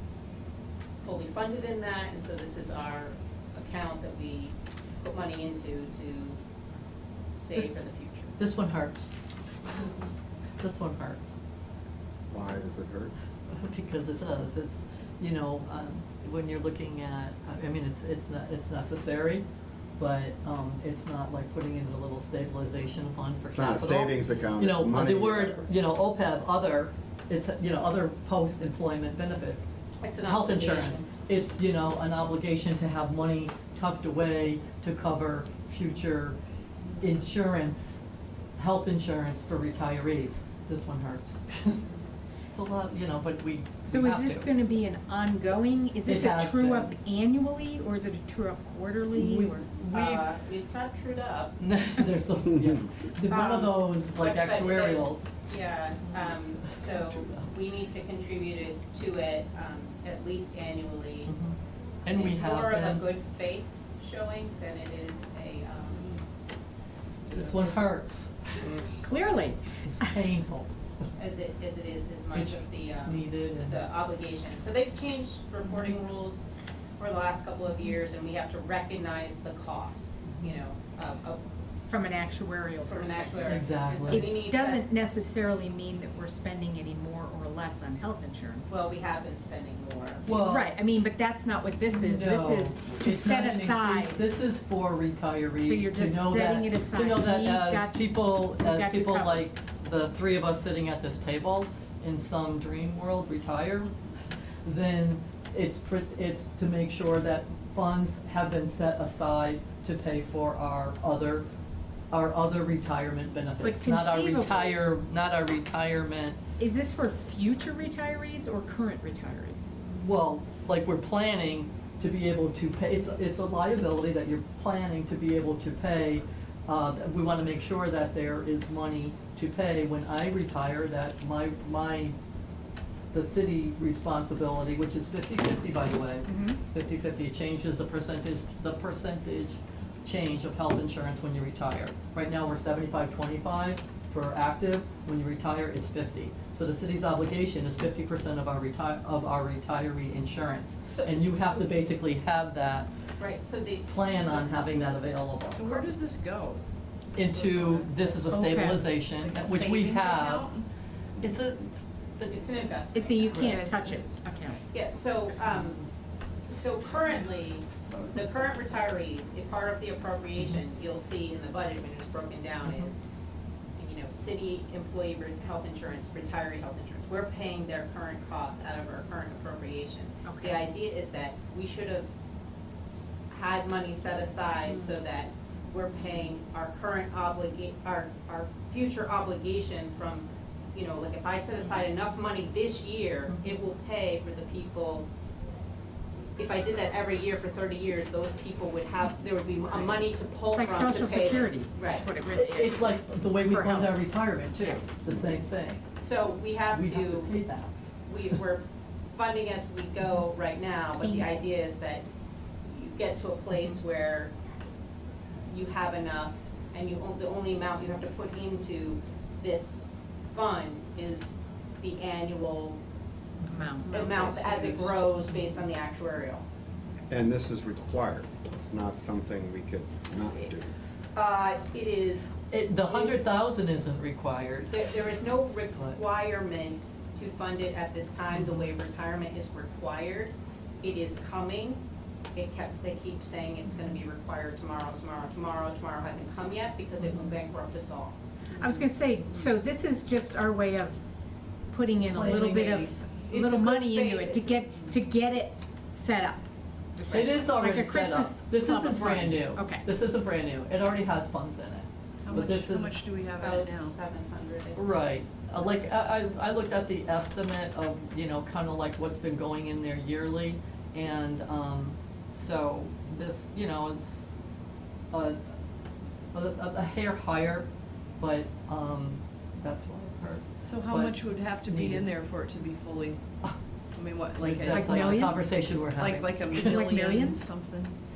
fully funded in that, and so this is our account that we put money into to save for the future. This one hurts. This one hurts, Why does it hurt? because it does, it's, you know, um, when you're looking at, I mean, it's, it's not, it's necessary, but, um, it's not like putting in a little stabilization fund for It's not a capital. savings account, You it's know, money. The word, you know, OPEB, other, it's, you know, other post-employment benefits. It's an Health insurance, obligation. it's, you know, an obligation to have money tucked away to cover future insurance, health insurance for retirees. This one hurts. It's a lot, you know, but we So we is have this to. gonna be an ongoing, is this It a has true up been. annually, or is it a true up quarterly, We- or? Uh, It's not trued up. There's, a- yeah, The- one of Um, those like but- but- but- actuarials. Yeah, um, so we need to contribute it to it, um, at least annually. Mhm. And we It's more of have a been, good faith showing than it is a, um, this one hurts, Mm-hmm. Clearly. it's painful, as it, as it is as much It's of the, um, needed and. the obligation. So they've changed reporting rules for the last couple of years, and we have to recognize the cost, you know, of, of, From an actuarial from an perspective. actuary. And so Exactly. we need It to- doesn't necessarily mean that we're spending any more or less on health insurance. Well, we have been spending more. Well, Right, I mean, but that's not what this is, this No, is to it's not set an aside. increase. This is for So you're retirees, to just know that, setting it to aside. know that We've as got- people, we've as got you people covered. like the three of us sitting at this table in some dream world retire, then it's, pr- it's to make sure that funds have been set aside to pay for our other, our other retirement benefits. Not our conceivably- retire, not our retirement, Is this for future retirees or current retirees? well, like we're planning to be able to pay, it's, it's a liability that you're planning to be able to pay. Uh, that we wanna make sure that there is money to pay when I retire, that my, my, the city responsibility, which is fifty-fifty, by the way. Mm-hmm. Mhm. Fifty-fifty, it changes the percentage, the percentage change of health insurance when you retire. Right now, we're seventy-five, twenty-five for active, when you retire, it's fifty. So the city's obligation is fifty percent of our retire, of our retiree insurance. So- And you have to basically have that, Right, so the, plan on having that available. So where does this go? Into, this is a Okay. stabilization, Like a which we savings have. account? It's a, it's an investment. It's a you account. can't touch it account. Yeah, so, um, so currently, the current retirees, if part of the appropriation, you'll see in the budget when it's broken down is, you know, city employee re- health insurance, retiree health insurance, we're paying their current costs out of our current appropriation. The Okay. idea is that we should have had money set aside so Mm-hmm. that we're paying our current obliga, our, our future obligation from, you know, like if I set aside Mm-hmm. enough money this year, it will pay for the people. If I did that every year for thirty years, those people would have, there would be a money to pull It's from like to pay. social them. security, Right, That's what it really is. it's like the way we For fund our health. retirement too, the same thing. so we have We have to pay to, that. we, we're funding as we go right now, but Mm-hmm. the Mhm. idea is that you get to a place where you have enough, and you, on- the only amount you have to put into this fund is the annual Amount. amount that's as it used. grows based on the actuarial. And this is required. It's not something we could not do. Uh, it is, It, the hundred thousand isn't required. there, there is no requirement to fund it at this time, the way retirement is required. It is coming. It kept, they keep saying it's gonna be required tomorrow, tomorrow, tomorrow, tomorrow hasn't come yet because it will bankrupt us all. I was gonna say, so this is just our way of putting in a little Placing bit of, a- It's a little good money into faith. it, to get, to get it set up. It is already Like a set up. Christmas This club isn't of brand new. fun. Okay. This isn't brand new. It already has funds in it. How But much, this how is- much do we have in About it now? seven hundred. Right, Uh, like, I, I I looked at the estimate of, you know, kind of like what's been going in there yearly, and, um, so this, you know, is a, a, a hair higher, but, um, that's what I've heard. So how But much would have to it's be in needed. there for it to be fully, I mean, what, like, That's Like a- like a millions? conversation we're having. like, like a Like million millions? something?